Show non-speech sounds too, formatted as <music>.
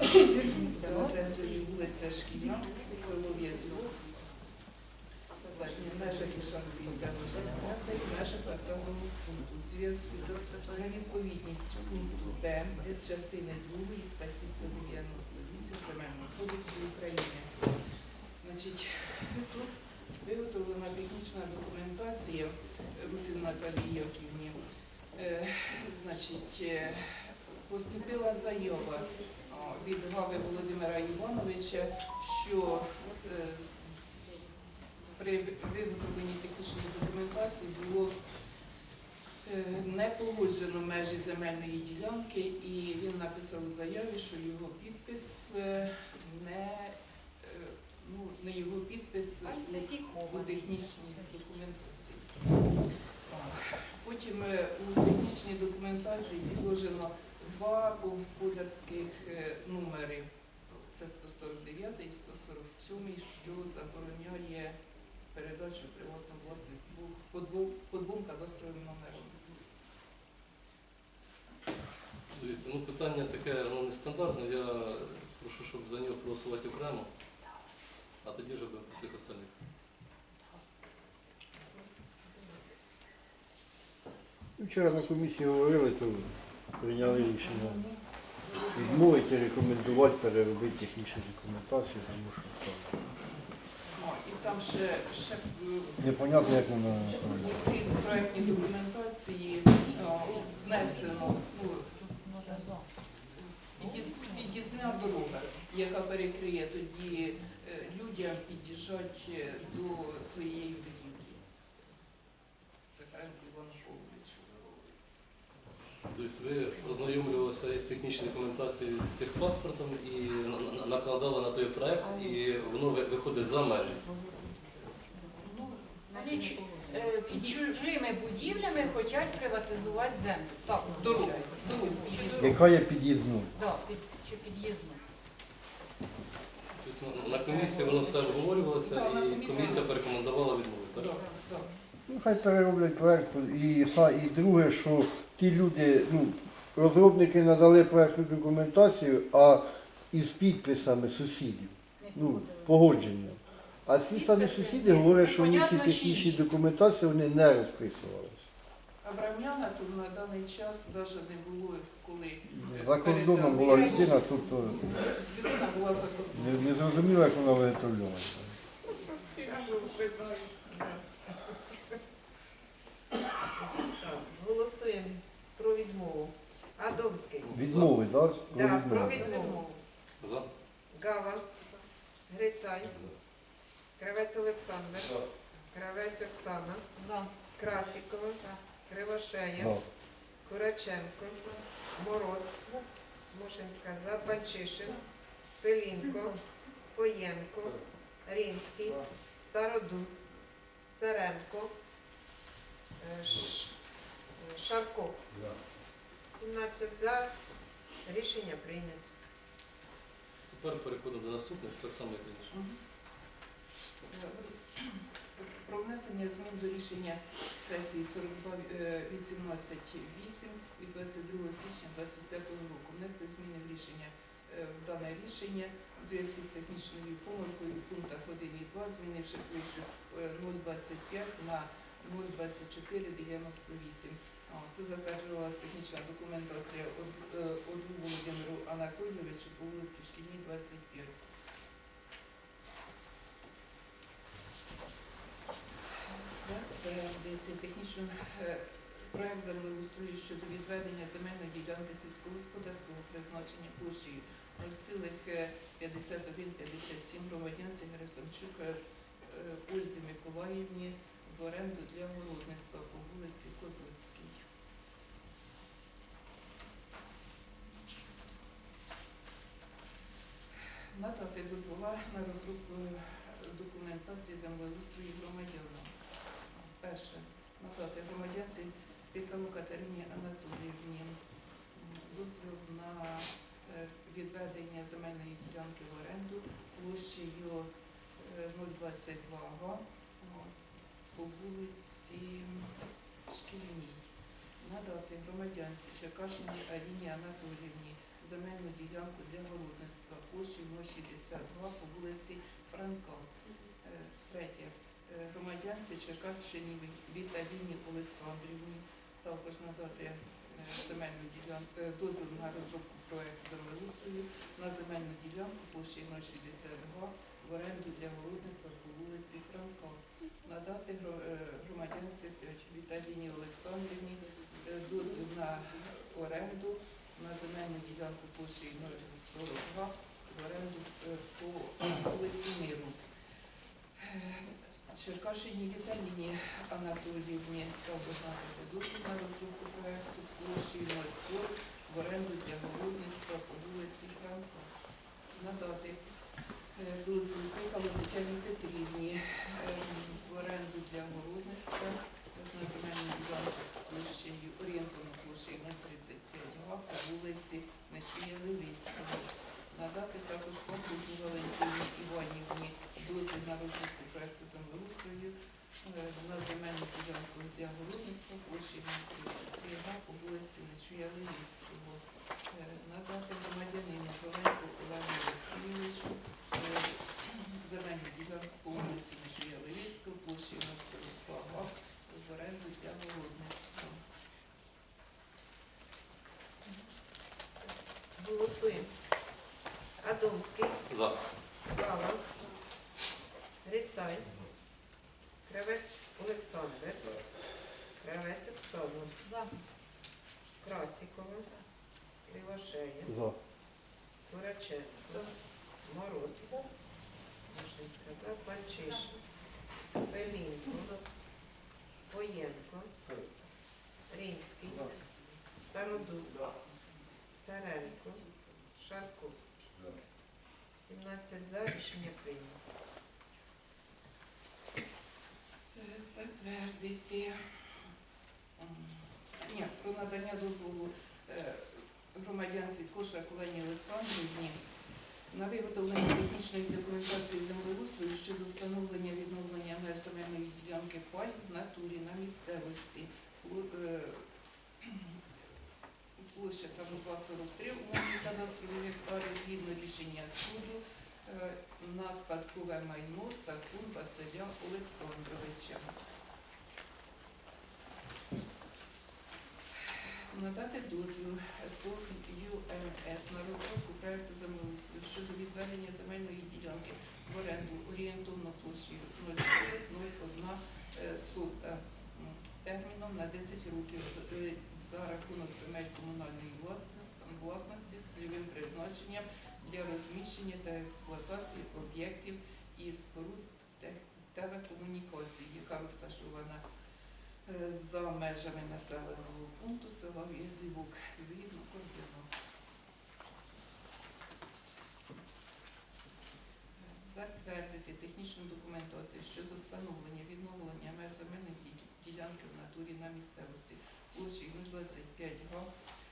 <coughs> за адресою вулиця Шкільна, село В'язьвук, в межах Іршанської селищної ради, в межах населеного пункту. У зв'язку з невідповідністю пункту Б частини 2 статті 198 Земельного кодексу України. Значить, тут виготовлена технічна документація Русин Наталії Е, Значить, поступила заява від Гави Володимира Івановича, що при виготовленні технічної документації було е, не погоджено межі земельної ділянки, і він написав у заяві, що його підпис е, не, е, ну, не його підпис у- технічній документації. Потім у технічній документації підложено два господарських е, номери. Це 149 і 147, що забороняє передачу в приватну власність двох, по, двом, по двом кадастровим номерам. Дивіться, ну питання таке ну, нестандартне. Я прошу, щоб за нього проголосувати окремо, а тоді вже до всіх остальних. Вчора на комісії говорили, то прийняли рішення відмовити, рекомендувати переробити технічну документацію, тому що там там ще, ще е, непонятно, як вона у цій проєктній документації о, внесено ну, під'їз- під'їзна дорога, яка перекриє тоді е, людям під'їжджати е, до своєї будівлі. Це хрест. Тобто ви ознайомлювалися із технічною документацією з техпаспортом і на- на- накладали на той проект, і воно ви- виходить за межі. Ну, Вони е, під чужими будівлями хочуть приватизувати землю. Так, Дорогу. Дорогу. Чи яка є під'їзною. Да, під, чи під'їзну. Тобто на- на комісії воно все обговорювалося, Так, на і комісії. комісія порекомендувала відмовити. так. Ну, хай перероблять проект. І, са- і друге, що ті люди, ну, розробники надали проектну документацію, а із підписами сусідів, ну, погодження. А ці самі сусіди говорять, що вони ці технічні документації вони не розписувалися. Абрамяна тут на даний час навіть не було, коли За кордоном була людина, тут то людина була за кордоном. не, не зрозуміло, як вона виготовлялася. Голосуємо про відмову. Адомський. Відмови, про Да, про відмову. За? Гава. Грицай. Кравець Олександр. Кравець Оксана. За. Красікова. Кривошея. Кураченко. Мороз. Мушинська. За. Панчишин. Пилінко. Поєнко. Римський. Стародуб. Царенко. е, Шарко. 17 за. Рішення прийнято. Тепер переходимо до наступних, так само як раніше. Про внесення змін до рішення сесії 42.18.8 від 22 січня 2025 року. Внести зміни в рішення е, в дане рішення у зв'язку з технічною помилкою у пунктах 1 і 2, змінивши площу е, 0,25 на 0,2498. Це затверджувалася технічна документація е, Оду Володимиру Анатолійовичу по вулиці Шкільній, 25. Затвердити технічну е, проект землеустрою щодо відведення земельної ділянки сільськогосподарського призначення площею 0,5157 громадянці Герасимчук е, Ользі Миколаївні в оренду для городництва по вулиці Козлицькій. Надати дозвола на розробку документації землеустрою громадянам. Перше, надати громадянці Пікалу Катерині Анатоліївні дозвіл на е, відведення земельної ділянки в оренду площею е, 022 га по вулиці Шкільній. Надати громадянці Черкашині Аріні Анатоліївні земельну ділянку для городництва площею 062 по вулиці Франка. Е, Третє. Е, Громадянці Черкащині Віталіні Олександрівні також надати е, земельну ділянку, е, дозвіл на розробку проекту землеустрою на земельну ділянку площею 062 в оренду для городництва по вулиці Франка. Надати гро- громадянці Віталіні Олександрівні дозвіл на оренду на земельну ділянку площею 042 в оренду по вулиці Миру. Черкашині Віталіні Анатоліївні також надати дозвіл на розробку проекту площею 040 в оренду для городництва по вулиці Франка. Надати е, дозвіл Пикалу Тетяні Петрівні е, в оренду для городництва на земельну ділянку площею орієнтовно площею 035 га по вулиці Нечуя Левицького. Надати також Павлівні Валентині Іванівні дозвіл на розробку проекту землеустрою на земельну ділянку для городництва площею 033 га по вулиці Нечуя Левицького. Е, Надати громадянину Зеленку Олегу Васильовичу е, земельну ділянку по вулиці Нечуя Левицького площею 042 га в оренду для городництва. Голосуємо. Адомський, За. Гава, Грицай, Кравець Олександр, Кравець Оксана, За. Красікова, Кривошея, За. Кураченко, Мороз, Машинська, за, Панчишин, Пелінко, Поєнко, Рінський, Стародуб, Царенко, Шарко. 17 за, рішення прийнято. Затвердити ні, про надання дозволу е, громадянці Кошак Олені Олександрівні на виготовлення технічної документації землеустрою щодо встановлення відновлення земельної ділянки пай в натурі на місцевості. Е, Площа там 2,43 умовні кадастрові гектари згідно рішення суду на спадкове майно Сакун Василя Олександровича. Надати дозвіл по ЮМС на розробку проекту землеустрою щодо відведення земельної ділянки в оренду орієнтовно площею 0,01 е, сота терміном на 10 років е, за рахунок земель комунальної власності з цільовим призначенням для розміщення та експлуатації об'єктів і споруд телекомунікацій, яка розташована е, за межами населеного пункту села В'язівок згідно координат. Затвердити технічну документацію щодо встановлення відновлення меж земельної ділянки в натурі на місцевості площею 025 га